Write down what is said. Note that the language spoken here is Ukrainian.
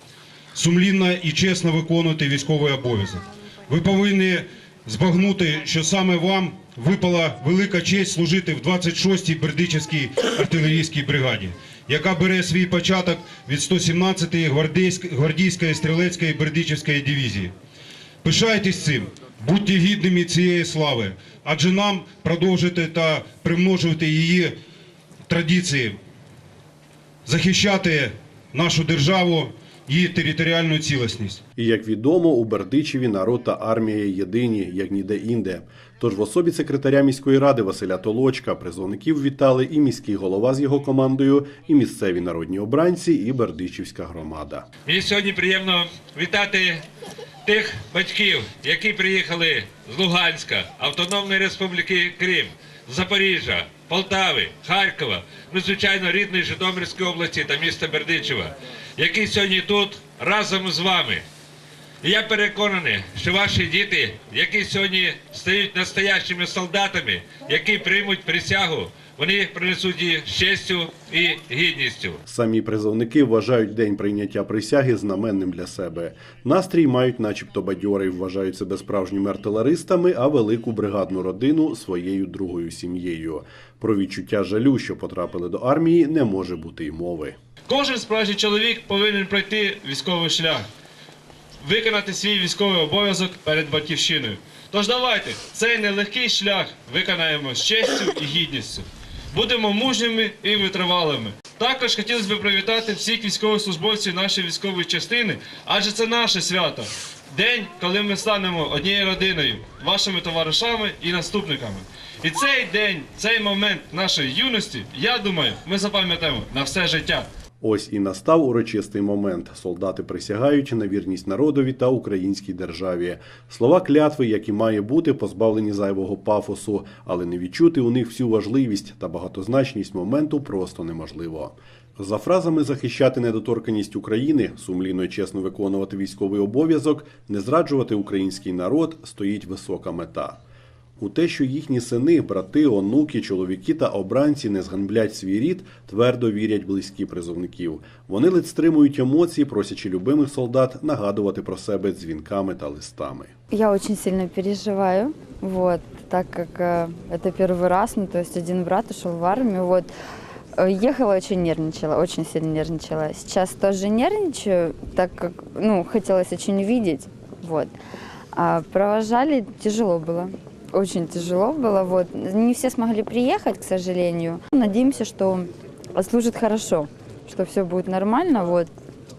сумлінно і чесно виконувати військовий обов'язок. Ви повинні збагнути, що саме вам випала велика честь служити в 26-й Бердичівській артилерійській бригаді, яка бере свій початок від 117-ї гвардійськ- гвардійської стрілецької Бердичівської дивізії. Пишайтесь цим, будьте гідними цієї слави, адже нам продовжити та примножувати її традиції, захищати нашу державу, її територіальну цілісність. І як відомо, у Бердичеві народ та армія єдині, як ніде інде. Тож в особі секретаря міської ради Василя Толочка призовників вітали і міський голова з його командою, і місцеві народні обранці, і Бердичівська громада. Мені сьогодні приємно вітати тих батьків, які приїхали з Луганська, Автономної Республіки Крим, Запоріжжя, Полтави, Харкова, ну звичайно рідної Житомирської області та міста Бердичева, які сьогодні тут разом з вами. І я переконаний, що ваші діти, які сьогодні стають настоящими солдатами, які приймуть присягу, вони принесуть її з честю і гідністю. Самі призовники вважають день прийняття присяги знаменним для себе. Настрій мають, начебто, бадьорий, вважають себе справжніми артилеристами, а велику бригадну родину своєю другою сім'єю. Про відчуття жалю, що потрапили до армії, не може бути й мови. Кожен справжній чоловік повинен пройти військовий шлях, виконати свій військовий обов'язок перед батьківщиною. Тож давайте цей нелегкий шлях виконаємо з честю і гідністю. Будемо мужніми і витривалими. Також хотілося б привітати всіх військовослужбовців нашої військової частини, адже це наше свято. День, коли ми станемо однією родиною, вашими товаришами і наступниками. І цей день, цей момент нашої юності, я думаю, ми запам'ятаємо на все життя. Ось і настав урочистий момент. Солдати присягають на вірність народові та українській державі. Слова клятви, як і має бути, позбавлені зайвого пафосу, але не відчути у них всю важливість та багатозначність моменту просто неможливо. За фразами захищати недоторканість України, сумлінно і чесно виконувати військовий обов'язок, не зраджувати український народ стоїть висока мета. У те, що їхні сини, брати, онуки, чоловіки та обранці не зганблять свій рід, твердо вірять близькі призовників. Вони ледь стримують емоції, просячи любимих солдат нагадувати про себе дзвінками та листами. Я очень сильно переживаю, вот, так як це перший раз, ну, то есть один брат ушел в армію. вот, э, ехала очень нервничала, очень сильно нервничала. Сейчас тоже нервничаю, так як ну, хотілося очень увидеть, вот. А провожали тяжело було очень тяжело было, вот. Не все смогли приехать, к сожалению. Надеемся, что служит хорошо, что все будет нормально, вот.